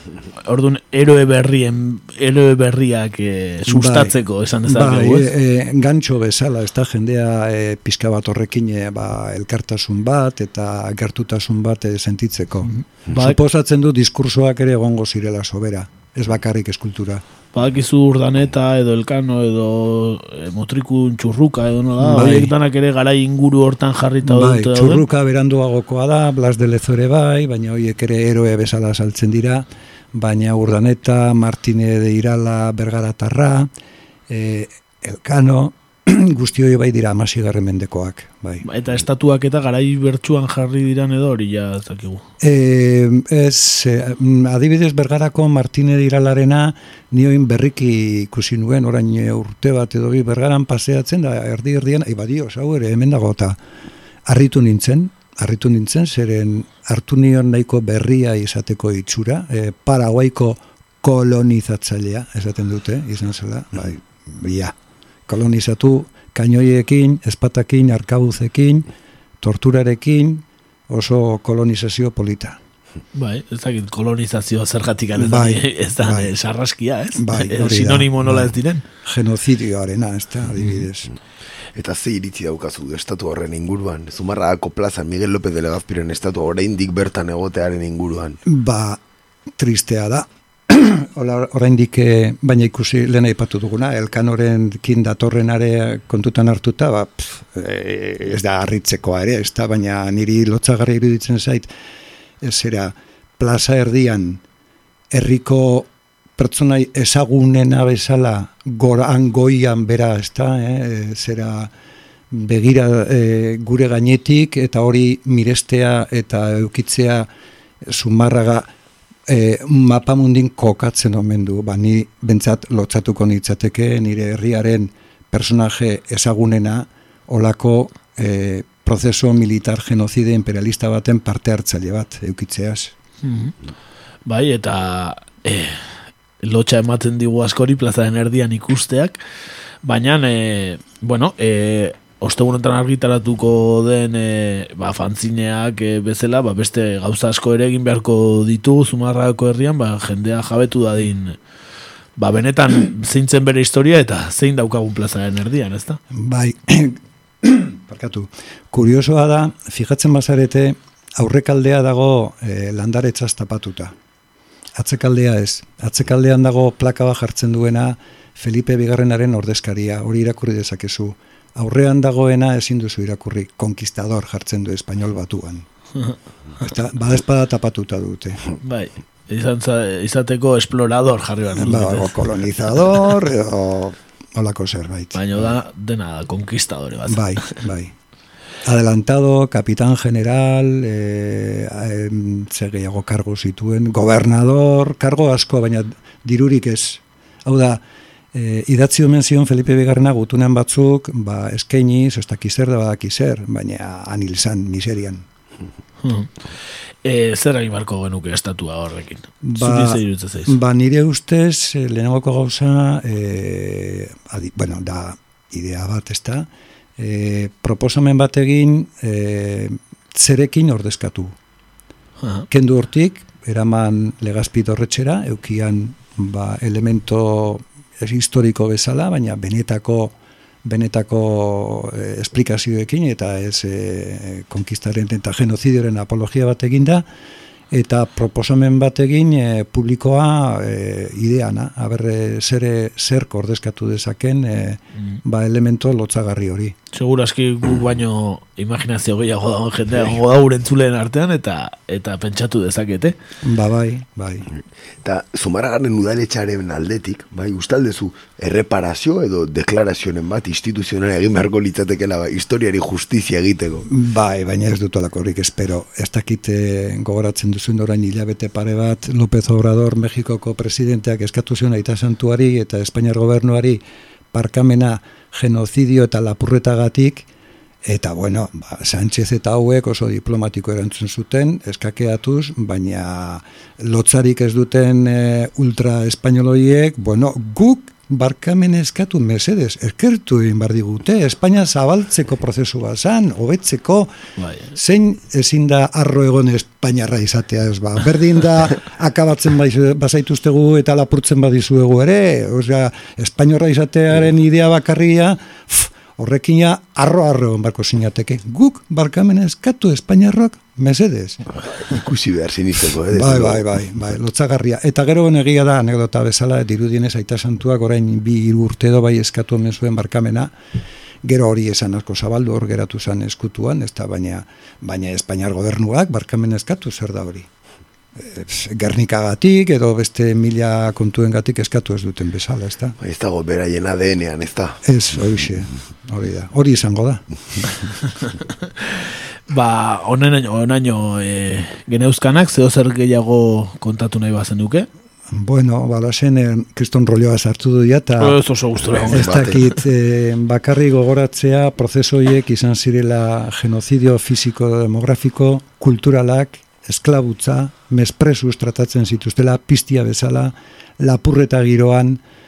Orduan, eroe berrien, eroe berriak eh, sustatzeko, esan Bai, dezakegu, ez? e, gantxo bezala, ez da, jendea e, pizka bat horrekin e, ba, elkartasun bat eta gertutasun bat e, sentitzeko. Ba- Suposatzen du diskursoak ere egongo zirela sobera, ez bakarrik eskultura. Badakizu urdaneta edo elkano edo e, motrikun txurruka edo nola, Bai. horiek danak ere garai inguru hortan jarrita Bai, dauden. txurruka beranduagokoa da, Blas de Lezore bai, baina horiek ere eroe bezala saltzen dira, baina Urdaneta, Martine de Irala, Bergaratarra, e, Elkano, guzti hori bai dira amasigarren mendekoak, bai. Ba, Eta estatuak eta garai bertsuan jarri diran edo hori ja ez dakigu. E, ez, e, mm, adibidez Bergarako Martine de Iralarena nioin berriki ikusi nuen, orain e, urte bat edo bi Bergaran paseatzen, da erdi erdian, ai badio, hau ere hemen dago eta harritu nintzen, harritu nintzen, zeren hartu nion nahiko berria izateko itxura, e, paraguaiko kolonizatzailea, esaten dute, izan zela, bai, ja, kolonizatu kainoiekin, espatakin, arkabuzekin, torturarekin, oso kolonizazio polita. Bai, ez dakit kolonizazioa zergatik ez, Bai, da, ez da bai. eh, sarraskia, ez? Bai, Eh, Sinonimo nola bai. ez diren. Genozidioarena, ez da, adibidez. Eta ze iritzi daukazu estatu horren inguruan? Zumarragako plaza Miguel López de Legazpiren estatu oraindik bertan egotearen inguruan. Ba, tristea da. Ola, oraindik eh, baina ikusi lehen aipatu duguna, elkanoren kin datorrenare kontutan hartuta, ba, pf, eh, ez da harritzekoa ere, ez da, baina niri lotzagarri iruditzen zait, ez zera, plaza erdian, herriko pertsonai ezagunena bezala, goran goian bera, ez da, eh, zera, begira eh, gure gainetik, eta hori mirestea eta eukitzea zumarraga e, mapamundin kokatzen omen du, ba, ni bentsat lotzatuko nitzateke nire herriaren personaje ezagunena olako e, prozeso militar genozide imperialista baten parte hartzaile bat, eukitzeaz. Mhm. Bai, eta e, lotxa ematen digu askori plazaren erdian ikusteak, baina, e, bueno, e, ostegunetan argitaratuko den e, ba, fantzineak e, bezala, ba, beste gauza asko ere egin beharko ditugu zumarrako herrian, ba, jendea jabetu dadin ba, benetan zeintzen bere historia eta zein daukagun plazaren erdian, ezta? Bai, parkatu. Kuriosoa da, fijatzen bazarete, aurrekaldea dago e, landaretzaz tapatuta. Atzekaldea ez. Atzekaldean dago plaka bat jartzen duena Felipe Bigarrenaren ordezkaria, hori irakurri dezakezu aurrean dagoena ezin duzu irakurri konkistador jartzen du espainol batuan. Eta badespada tapatuta dute. Bai, izan izateko explorador jarri behar. Ba, kolonizador, o, olako zerbait. Baina da, dena da, konkistadore bat. Bai, bai. Adelantado, kapitan general, e, e, zegeiago kargo zituen, gobernador, kargo asko, baina dirurik ez. Hau da, E, idatzi omen zion Felipe Bigarrena gutunean batzuk, ba, eskaini, zoztak izer da badak izer, baina anil zan, miserian. Hmm. E, zer ari marko genuke estatua horrekin? Ba, ba nire ustez, eh, lehenagoko gauza, e, adi, bueno, da idea bat, ez da, e, proposamen bat egin, e, zerekin ordezkatu. Uh Kendu hortik, eraman legazpit horretxera, eukian ba, elemento ez historiko bezala, baina benetako benetako eh, esplikazioekin eta ez eh, konkistaren eta genozidioren apologia bat eginda eta proposamen bat egin e, publikoa e, ideana, haber zer, zer kordezkatu dezaken e, mm. ba elemento lotzagarri hori. Seguro aski gu baino imaginazio gehiago da jendea gongo da urentzuleen artean eta eta pentsatu dezakete. Ba bai, bai. Eta zumaragaren udaletxaren aldetik, bai, ustaldezu erreparazio edo deklarazioen bat instituzionaren egin beharko litzatekela ba, historiari justizia egiteko. Bai, baina ez dut horrik espero. Ez dakite gogoratzen duzuen orain hilabete pare bat López Obrador Mexikoko presidenteak eskatu zion aita santuari eta Espainiar gobernuari parkamena genozidio eta lapurretagatik eta bueno, ba, Sánchez eta hauek oso diplomatiko erantzun zuten eskakeatuz, baina lotzarik ez duten e, ultra españoloiek, bueno, guk barkamen eskatu mesedes, eskertu egin bar digute, Espainia zabaltzeko prozesu bazan, hobetzeko, bai. zein ezin da arro egon Espainiarra izatea ez ba. Berdin da, akabatzen bazaituztegu eta lapurtzen badizuegu ere, osea, Espainiarra izatearen idea bakarria, horrekina arro-arro barko sinateke. Guk barkamen eskatu Espainiarrok mesedez. Ikusi behar sinisteko, eh? Bai, bai, bai, bai, lotzagarria. Eta gero egia da, anekdota bezala, dirudienez aita santuak orain bi urte do bai eskatu omen zuen barkamena, gero hori esan asko zabaldu hor geratu zen eskutuan, ez da baina, baina Espainiar gobernuak barkamen eskatu zer da hori. Gernikagatik edo beste mila kontuen gatik eskatu ez duten bezala, ez da? Ez dago beraien ADN-ean, ez da? Ez, hori hori da. Hori izango da. ba, onaino, onaino e, geneuzkanak, zeo zer gehiago kontatu nahi bazen duke? Bueno, bala zen, eh, kriston rolloa sartu du eta ez dakit, eh, bakarri gogoratzea, prozesoiek izan zirela genozidio fiziko, demografiko, kulturalak, esklabutza, mespresuz tratatzen zituztela, piztia bezala, lapurreta giroan,